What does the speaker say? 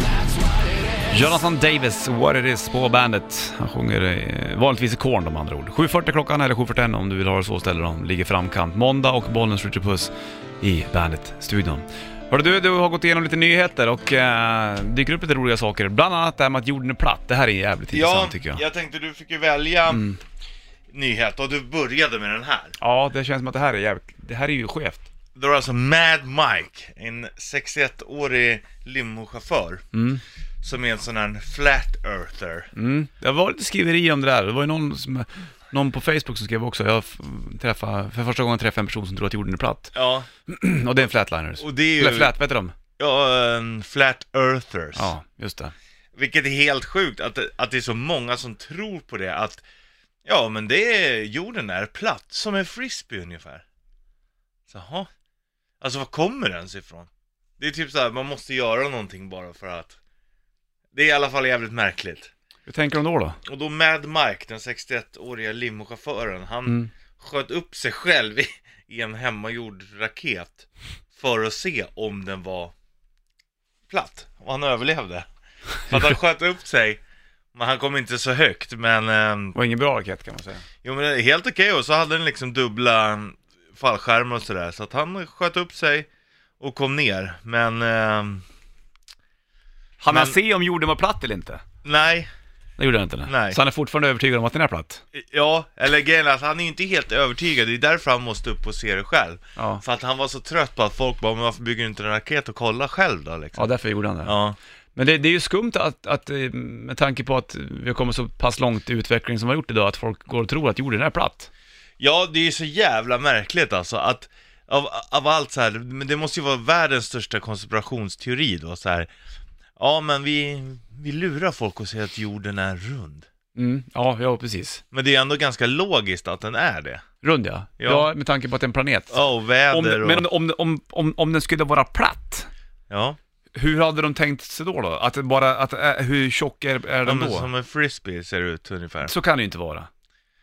Jonathan Davis, What It Is på bandet. Han sjunger eh, vanligtvis i Korn om andra ord. 7.40 klockan eller 7.41 om du vill ha det så ställer de. Ligger framkant. Måndag och Bollnäs skjuter puss i bandet-studion. Hörru du, du har gått igenom lite nyheter och eh, dyker upp lite roliga saker. Bland annat det här med att jorden är platt. Det här är jävligt Ja, intressant tycker jag. Mm. jag tänkte du fick ju välja nyhet och du började med den här. Ja, det känns som att det här är jävligt... Det här är ju skevt. Det var alltså Mad Mike, en 61-årig limochaufför. Som är en sån här flat-earther. Mm. Det var lite skriveri om det där. Det var ju någon, som, någon på Facebook som skrev också. Jag f- träffade, för första gången träffade jag en person som tror att jorden är platt. Ja, Och det är en flatliners. och det är ju... Eller flat, vet du dem? Ja, ehm, flat-earthers. Ja, just det. Vilket är helt sjukt att, det- att det är så många som tror på det att Ja men det är, jorden är platt, som en frisbee ungefär. Jaha. Alltså var kommer den sig ifrån? Det är typ så här, man måste göra någonting bara för att Det är i alla fall jävligt märkligt. Hur tänker de då då? Och då Mad Mike, den 61-åriga limochauffören, han sköt upp sig själv i, i en hemmagjord raket för att se om den var platt. Och han överlevde. För att han sköt upp sig, men han kom inte så högt. Men, ehm, Det var ingen bra raket kan man säga. jo men det är helt okej. Och så hade den liksom dubbla mm, fallskärmar och sådär. Så att han sköt upp sig och kom ner. Men, ehm, Han Men- Men... se om jorden var platt eller inte? nej. Det gjorde han inte. nej. Nej. Så han är fortfarande övertygad om att den är platt? Ja, eller grejen är att han är ju inte helt övertygad, det är därför han måste upp och se det själv. Ja. För att han var så trött på att folk bara, men varför bygger du inte en raket och kollar själv då liksom? Ja, därför gjorde han det. Ja. Men det, det är ju skumt att, att, eh, med tanke på att vi har kommit så pass långt i utvecklingen som vi har gjort idag, att folk går och tror att jorden är platt. ja, det är ju så jävla märkligt alltså att av, av allt så här, men det måste ju vara världens största konspirationsteori då så här. Ja, men vi, vi lurar folk och säger att jorden är rund. Mm. Ja, ja precis. Men det är ju ändå ganska logiskt att den är det. Rund ja. Ja. ja. med tanke på att det är en planet. Ja, och väder Om, och... men om, om, om, om, om den skulle vara platt, Ja, hur hade de tänkt sig då? då? Att det bara, att, äh, hur tjock är, är ja den men då? som en frisbee ser det ut ungefär. Så kan det ju inte vara.